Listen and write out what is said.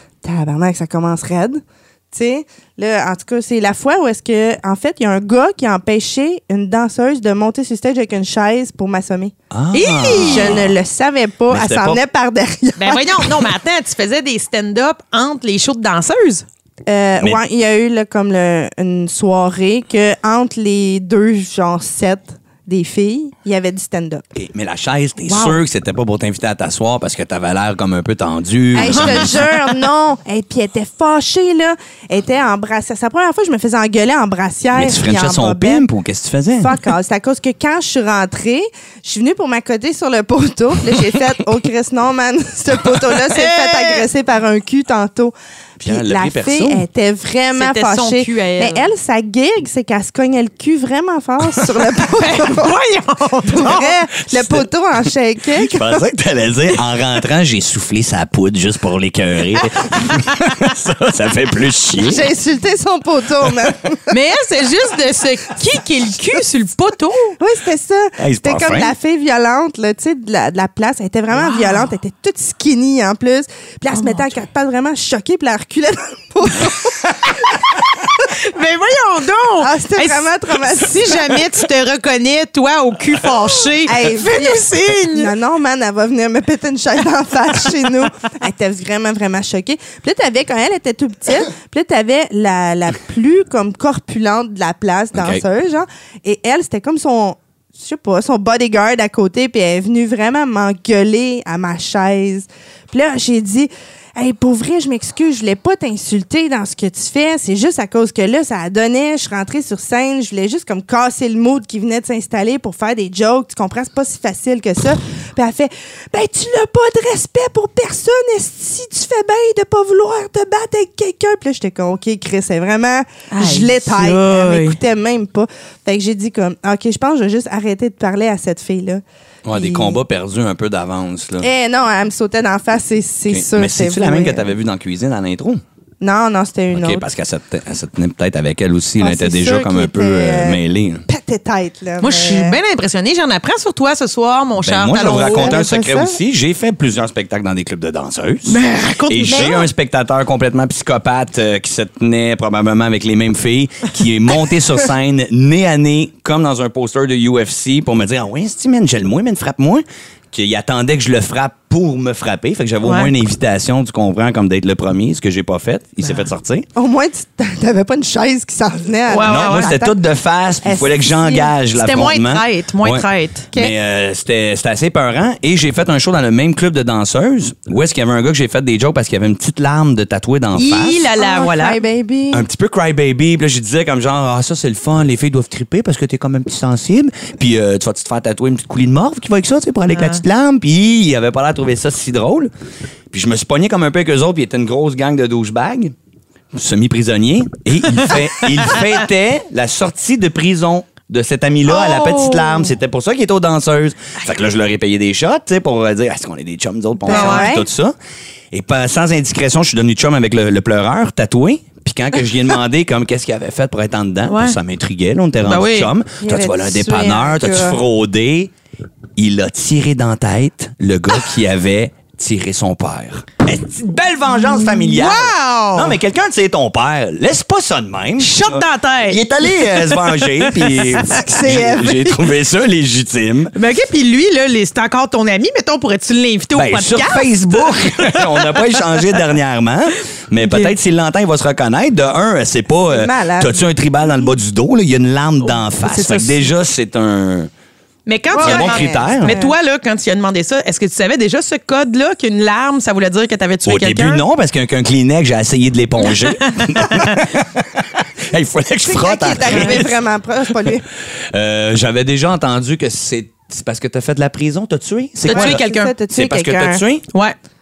tabarnak, ça commence raide. Tu sais, là, en tout cas, c'est la fois où est-ce que, en fait, il y a un gars qui a empêché une danseuse de monter sur stage avec une chaise pour m'assommer. Ah. Je ne le savais pas. Mais Elle c'était s'en pas- venait par derrière. Ben voyons, non, mais attends, tu faisais des stand-up entre les shows de danseuses. Euh, Mais- ouais, il y a eu là, comme le- une soirée que entre les deux, genre sept des filles, il y avait du stand-up. Et- mais la chaise, t'es Wow. sûr que c'était pas pour t'inviter à t'asseoir parce que t'avais l'air comme un peu tendu. Hey, je te jure, non. Et puis elle était fâchée, là. Elle était en brassière. C'est la première fois que je me faisais engueuler en brassière. mais tu puis en frenchais son bobette. pimp ou qu'est-ce que tu faisais? Fuck all. C'est à cause que quand je suis rentrée, je suis venue pour m'accoter sur le poteau. Puis là, j'ai fait, oh Chris, non, man, ce poteau-là s'est fait agresser par un cul tantôt. Puis Puis, elle l'a la pris fille perso. elle était vraiment C'était son fâchée. cul à elle. Mais elle, sa gig, c'est qu'elle se cognait le cul vraiment fort sur le poteau. Ben, Voyons! Pour vrai, le poteau en shakeait. Je pensais que t'allais dire en rentrant, j'ai soufflé sa poudre juste pour l'écœurer. ça, ça fait plus chier. J'ai insulté son poteau, man. Mais elle, c'est juste de se kicker le cul sur le poteau. Oui, c'était ça. Hey, c'est c'était pas comme fin. la fille violente, là, tu sais, de la, de la place. Elle était vraiment Ah. violente. Elle était toute skinny, en plus. Puis Oh elle se mettait à quatre pattes vraiment choquée, puis elle reculait dans le pot. Mais Ben, voyons donc! Ah, c'était Hey, vraiment traumatisant. Si jamais tu te reconnais, toi, au cul fâché, Hey, fais-nous signe! Non, non, man, elle va venir me péter une chaise en face chez nous. Elle était vraiment, vraiment choquée. Puis là, t'avais, quand elle était tout petite, puis là, t'avais la, la plus comme corpulente de la place Ok. danseuse, genre. Et elle, c'était comme son, je sais pas, son bodyguard à côté, puis elle est venue vraiment m'engueuler à ma chaise. Puis là, j'ai dit... Hey, pour vrai, je m'excuse, je voulais pas t'insulter dans ce que tu fais. C'est juste à cause que là, ça a donné. Je suis rentrée sur scène, je voulais juste comme casser le mood qui venait de s'installer pour faire des jokes. Tu comprends, c'est pas si facile que ça. Puis elle fait Ben, tu n'as pas de respect pour personne. Si tu fais bien de pas vouloir te battre avec quelqu'un. Puis là, j'étais comme OK, Chris, c'est vraiment. Je Aïe, l'étais. aïe. Elle m'écoutait même pas. Fait que j'ai dit comme OK, je pense que je vais juste arrêter de parler à cette fille-là. Ouais, des Puis- combats perdus un peu d'avance. là. Eh non, elle me sautait d'en face, c'est c'est Ok. sûr. Mais c'est-tu la vrai. même que t'avais vue dans la cuisine à l'intro? Non, non, c'était une OK, autre. parce qu'elle se, te- elle se tenait peut-être avec elle aussi. Ah, elle était c'est déjà sûr comme qu'il un peu était, euh, euh, mêlée. là. pété tête, là. Moi, je suis mais- bien impressionnée. J'en apprends sur toi ce soir, mon Ben, cher moi, je vais vous Talon Haut. raconter un Elle fait secret ça? aussi. J'ai fait plusieurs spectacles dans des clubs de danseuses. Ben, raconte-nous Et j'ai ça. un spectateur complètement psychopathe euh, qui se tenait probablement avec les mêmes filles, qui est monté sur scène nez à nez, comme dans un poster de UFC, pour me dire Ah oui, c'est-tu, man, j'ai le moins, man, frappe-moi. Qu'il attendait que je le frappe pour me frapper. Fait que j'avais au Ouais. moins une invitation, tu comprends, comme d'être le premier, ce que j'ai pas fait. Il s'est Ben. fait sortir. Au moins, tu t'avais pas une chaise qui s'en venait. à- Ouais, ouais, non, moi, ouais. c'était tout de face, puis il fallait que Esti. j'engage C'était l'affrontement. moins traite, moins traite. Ok. Mais euh, c'était c'était assez peurant. Et j'ai fait un show dans le même club de danseuses où est-ce qu'il y avait un gars que j'ai fait des jokes parce qu'il avait une petite larme de tatouée d'en face. Il a la, Oh, Ah, voilà. hi, baby. un petit peu crybaby. Puis là, je disais comme genre, ah, ça, c'est le fun. Les filles doivent triper parce que t'es comme un petit sensible. Puis euh, tu vas te faire tatouer une petite coulis de morve qui va avec ça, tu sais, pour aller avec la petite lame. Puis il avait pas l'air de trouver ça si drôle. Puis je me suis pogné comme un peu avec eux autres. Puis il était une grosse gang de douchebags, semi-prisonniers. Et il, fait, il fêtait la sortie de prison de cet ami-là à la Oh! petite larme. C'était pour ça qu'il était aux danseuses. Fait que là, je leur ai payé des shots, tu sais, pour euh, dire, est-ce qu'on est des chums, nous autres, pour Ben ensemble, ouais. tout ça. Et pas, sans indiscrétion, je suis devenu chum avec le, le pleureur tatoué. Puis quand que je lui ai demandé comme qu'est-ce qu'il avait fait pour être en dedans, Ouais. ça m'intriguait. Là, on était rendu Ben oui. chum. Il Toi, tu avait vas là, un tué dépanneur, un t'as-tu gars. fraudé? Il a tiré dans la tête le gars qui avait tiré son père. Une petite belle vengeance familiale. Wow! Non, mais quelqu'un, c'est ton père. Laisse pas ça de même. Shot dans la tête. Il est allé euh, se venger, puis C'est- j'ai- j'ai trouvé ça légitime. Mais Ben, OK, puis lui, là, les- c'est encore ton ami. Mettons, pourrais-tu l'inviter au Ben, podcast? sur Facebook, on n'a pas échangé dernièrement, mais peut-être s'il l'entend, il va se reconnaître. De un, c'est pas. euh, malade. T'as-tu un tribal dans le bas du dos? là? Il y a une larme d'en hein? Oh, c'est face. ça, Fait que c'est- déjà, c'est un. Mais quand C'est tu un as bon mais- critère. Mais toi, là, quand tu as demandé ça, est-ce que tu savais déjà ce code-là, qu'une larme, ça voulait dire que tu avais tué Au quelqu'un? début, non, parce qu'un qu'un Kleenex, j'ai essayé de l'éponger. Il fallait que je C'est quand frotte qui est après. arrivé vraiment proche, pas lui. Euh, J'avais déjà entendu que c'est c'est parce que t'as fait de la prison, t'as tué? C'est T'as quoi, tué là? quelqu'un. C'est ça, t'as tué C'est parce que quelqu'un. t'as tué? Ouais.